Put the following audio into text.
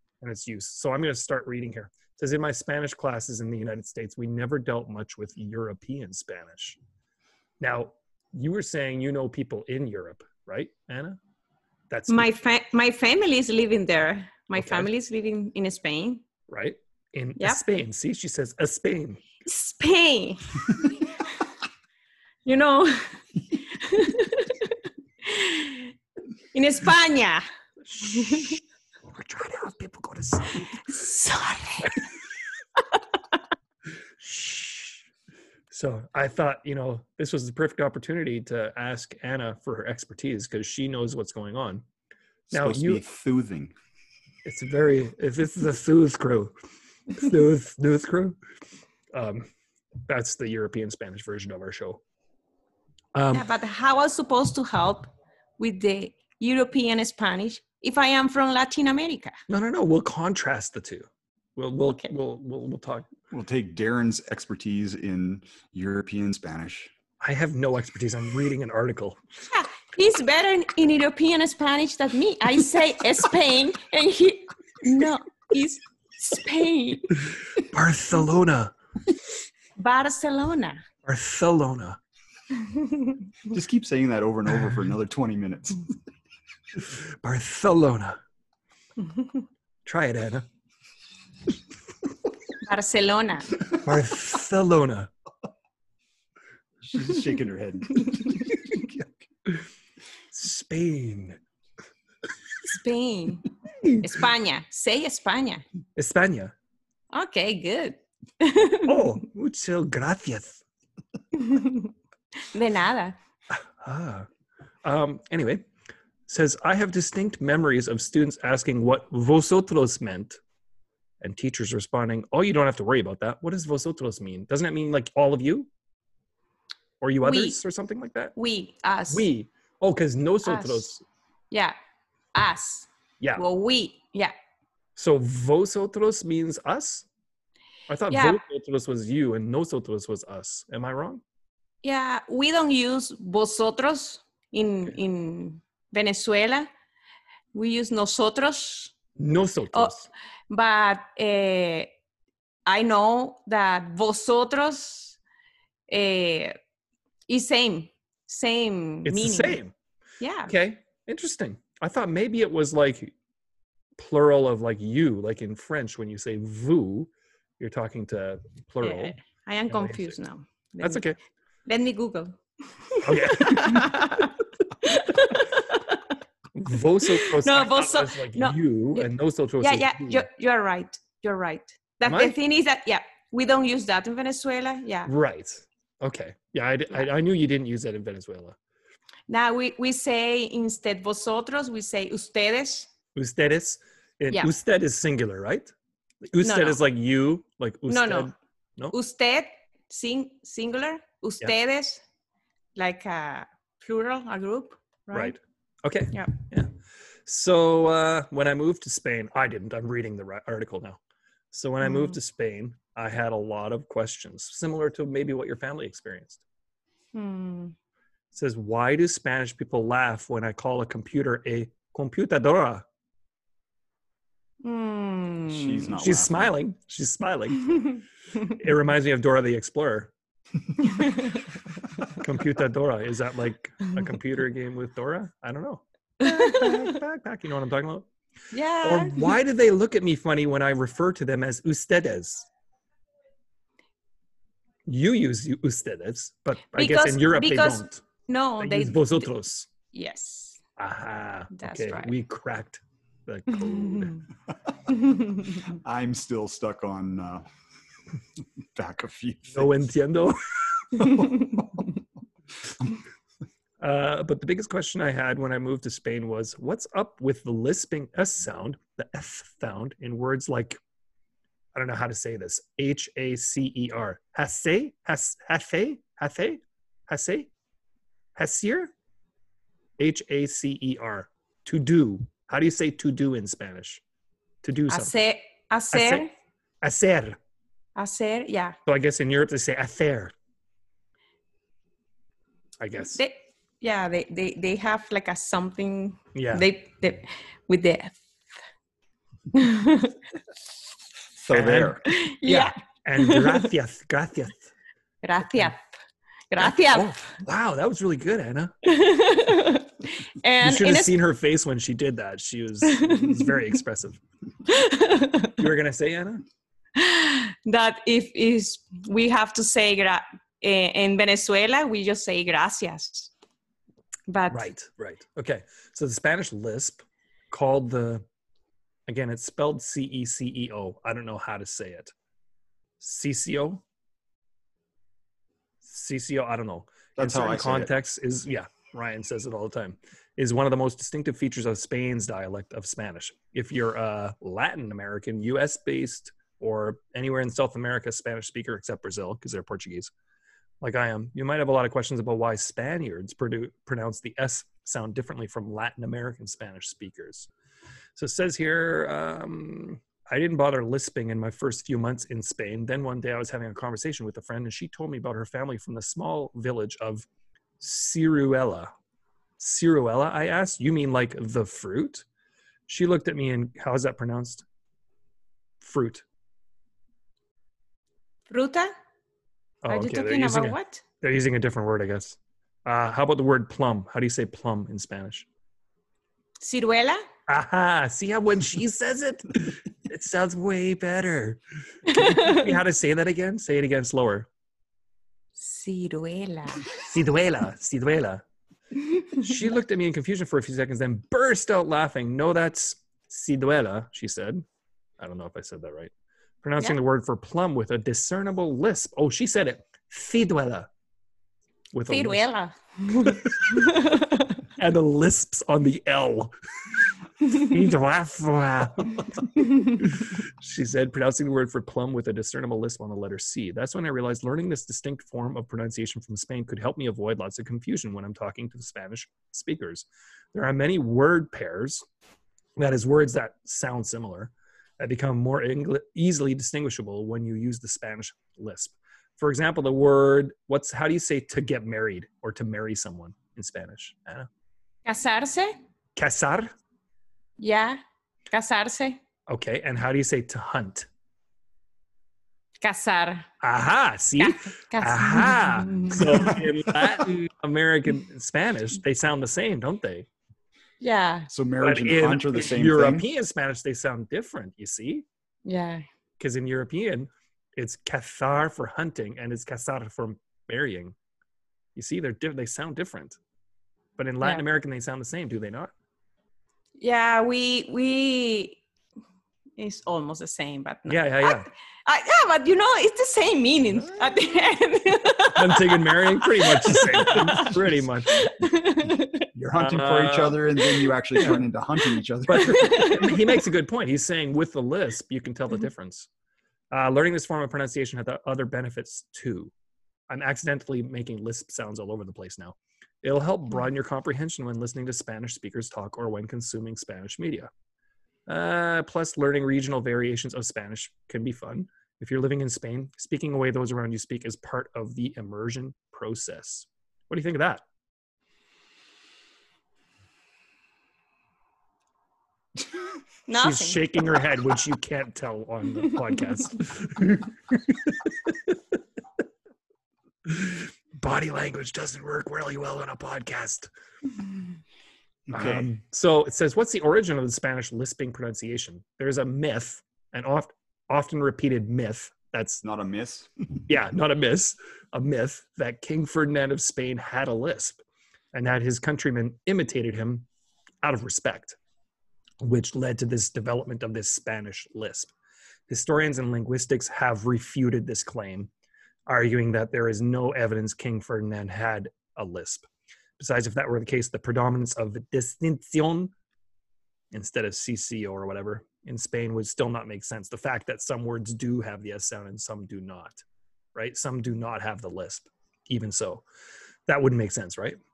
and its use. So I'm going to start reading here. It says in my Spanish classes in the United States, we never dealt much with European Spanish. Now, you were saying you know people in Europe, right, Anna? That's my fa- my family is living there. My Okay. family is living in Spain. right in Yep. Spain. See, she says Spain. Spain. you know. in España. We're trying to help people go to sleep. Sorry. Shh. So I thought, you know, this was the perfect opportunity to ask Anna for her expertise because she knows what's going on. Now Supposed you- to be soothing. It's a very, if this is a Sooth crew, Sooth, Sooth crew, um, that's the European Spanish version of our show. Um, Yeah, but how I'm supposed to help with the European Spanish if I am from Latin America? no, no, no. We'll contrast the two. We'll, we'll, Okay. we'll, we'll, we'll talk. We'll take Darren's expertise in European Spanish. I have no expertise. I'm reading an article. He's better in, in European Spanish than me. I say Spain and he no, it's Spain. Barcelona, Barcelona. Barcelona. Just keep saying that over and over for another 20 minutes. Barcelona. Try it, Anna. Barcelona. Barcelona. She's shaking her head. Spain. Spain. España. Say España. España. Okay, good. Oh, muchas gracias. De nada. Ah. Um, anyway, says, I have distinct memories of students asking what vosotros meant and teachers responding, Oh, you don't have to worry about that. What does vosotros mean? Doesn't that mean like all of you? Or you We. others or something like that? We, us. We. Oh, because nosotros. Us. Yeah. Us. Yeah. Well, we. Yeah. So vosotros means us? I thought Yeah. vosotros was you and nosotros was us. Am I wrong? Yeah. We don't use vosotros in Okay. in Venezuela. We use nosotros. Nosotros. Oh, but uh, I know that vosotros uh, is same, same it's meaning. the same. Yeah. Okay. Interesting. I thought maybe it was like plural of like you, like in French when you say vous, you're talking to plural. Uh, I am Yeah, wait a confused second. now. Let That's me- okay. Oh, Let me Google. Okay. Vosotros. No, I thought voso- was like no. you and nosotros. yeah, is yeah, you. you're, you're right. You're right. That Am the I? thing is that yeah, we don't use that in Venezuela. Yeah. Right. Okay. Yeah, I, d- I- I knew you didn't use that in Venezuela. Now we we say instead vosotros, we say ustedes. Ustedes. And Yeah. Usted is singular, right? Usted no. is like you, like usted. No, no. No? Usted, sing, singular. Ustedes, like a plural, a group, right? Right. Okay. Yeah. Yeah. So uh, when I moved to Spain, I didn't. I'm reading the ri- article now. So when I moved Mm. to Spain, I had a lot of questions, similar to maybe what your family experienced. Hmm. It says, why do Spanish people laugh when I call a computer a computadora? Hmm. She's not. She's laughing. smiling. She's smiling. it reminds me of Dora the Explorer. Computadora. Is that like a computer game with Dora? I don't know. Back, back, back. You know what I'm talking about? Or yeah. why do they look at me funny when I refer to them as ustedes? You use u- ustedes, but I guess Because- in Europe they because don't. No, They they. use vosotros. yes. Aha. That's okay, right. we cracked the code. I'm still stuck on uh, back a few. no things. entiendo. Uh, but the biggest question I had when I moved to Spain was, what's up with the lisping s sound, the f sound in words like, I don't know how to say this, H A C E R, hase, has, hafe, hafe, hase, hasir, H A C E R, to do. How do you say to do in Spanish? To do something. Hacer, hacer, Hacer. hacer. Yeah. So I guess in Europe they say hacer. I guess. They, yeah. They, they they have like a something. Yeah. They, they with the. So there. yeah. and gracias, gracias. Gracias. Gracias. Oh, wow, that was really good, Anna. you and should in have a, seen her face when she did that. She was, it was very expressive. You were gonna say Anna? that if is we have to say gra- eh, in Venezuela we just say gracias, but Right, right. Okay. So the Spanish lisp called the again, it's spelled C E C E O. I don't know how to say it. CCO. CCO, I don't know. That's in how I certain say it. context is yeah ryan says it all the time is one of the most distinctive features of spain's dialect of spanish if you're a latin american us based or anywhere in south america spanish speaker except brazil because they're portuguese like i am you might have a lot of questions about why spaniards produ- pronounce the s sound differently from latin american spanish speakers so it says here um, I didn't bother lisping in my first few months in Spain. Then one day I was having a conversation with a friend, and she told me about her family from the small village of Ciruela. Ciruela, I asked. You mean like the fruit? She looked at me and how is that pronounced? Fruit. fruta. Oh, Are you okay. They're talking using, about a, what? they're using a different word, I guess. Uh, how about the word plum? How do you say plum in Spanish? Ciruela. Aha! See how when she says it, It sounds way better. Tell me How to say that again? Say it again slower. Ciruela. Siduela, Siduela. She looked at me in confusion for a few seconds, then burst out laughing. No, that's Siduela, she said. I don't know if I said that right. Pronouncing Yeah. the word for plum with a discernible lisp. Oh, she said it. Siduela. With a lisp, Ciruela. and a lisps on the L. Siduela. she said, pronouncing the word for plum with a discernible lisp on the letter C. That's when I realized learning this distinct form of pronunciation from Spain could help me avoid lots of confusion when I'm talking to Spanish speakers. There are many word pairs, that is, words that sound similar, that become more Engli- easily distinguishable when you use the Spanish lisp. For example, the word, what's, how do you say to get married or to marry someone in Spanish? Anna? Casarse. Casar? Yeah. Casarse. Okay. And how do you say to hunt? Casar. Aha. See? Yeah. Casar. Aha. So in Latin American Spanish, they sound the same, don't they? Yeah. So marriage But and in hunt are the same European thing. Spanish, they sound different, you see? Yeah. Because in European, it's cazar for hunting and it's cazar for marrying. You see, they're di- they sound different. But in Latin Yeah. American, they sound the same, do they not? Yeah. We we. It's almost the same, but no. Yeah, yeah, yeah. Uh, yeah, but you know, it's the same meaning at the hunting and marrying, pretty much the same. thing, pretty much. end. You're hunting for each Uh, other, and then you actually turn into hunting each other. But he makes a good point. He's saying with the lisp, you can tell the Mhm. difference. Uh, learning this form of pronunciation had the other benefits too. I'm accidentally making lisp sounds all over the place now. It'll help broaden your comprehension when listening to Spanish speakers talk or when consuming Spanish media. Uh, plus, learning regional variations of Spanish can be fun. If you're living in Spain, speaking away those around you speak is part of the immersion process. What do you think of that? Um, Nothing. She's shaking her head, which you can't tell on the podcast. Body language doesn't work really well on a podcast. okay. Um, so it says, What's the origin of the Spanish lisping pronunciation? There's a myth, an oft, often repeated myth that's, Not a miss. yeah, not a myth, a myth that King Ferdinand of Spain had a lisp and that his countrymen imitated him out of respect which led to this development of this Spanish lisp. Historians and linguistics have refuted this claim, arguing that there is no evidence King Ferdinand had a lisp. Besides, if that were the case, the predominance of distinción instead of CC or whatever in Spain would still not make sense. The fact that some words do have the S sound and some do not, right? Some do not have the lisp, even so. That wouldn't make sense, right?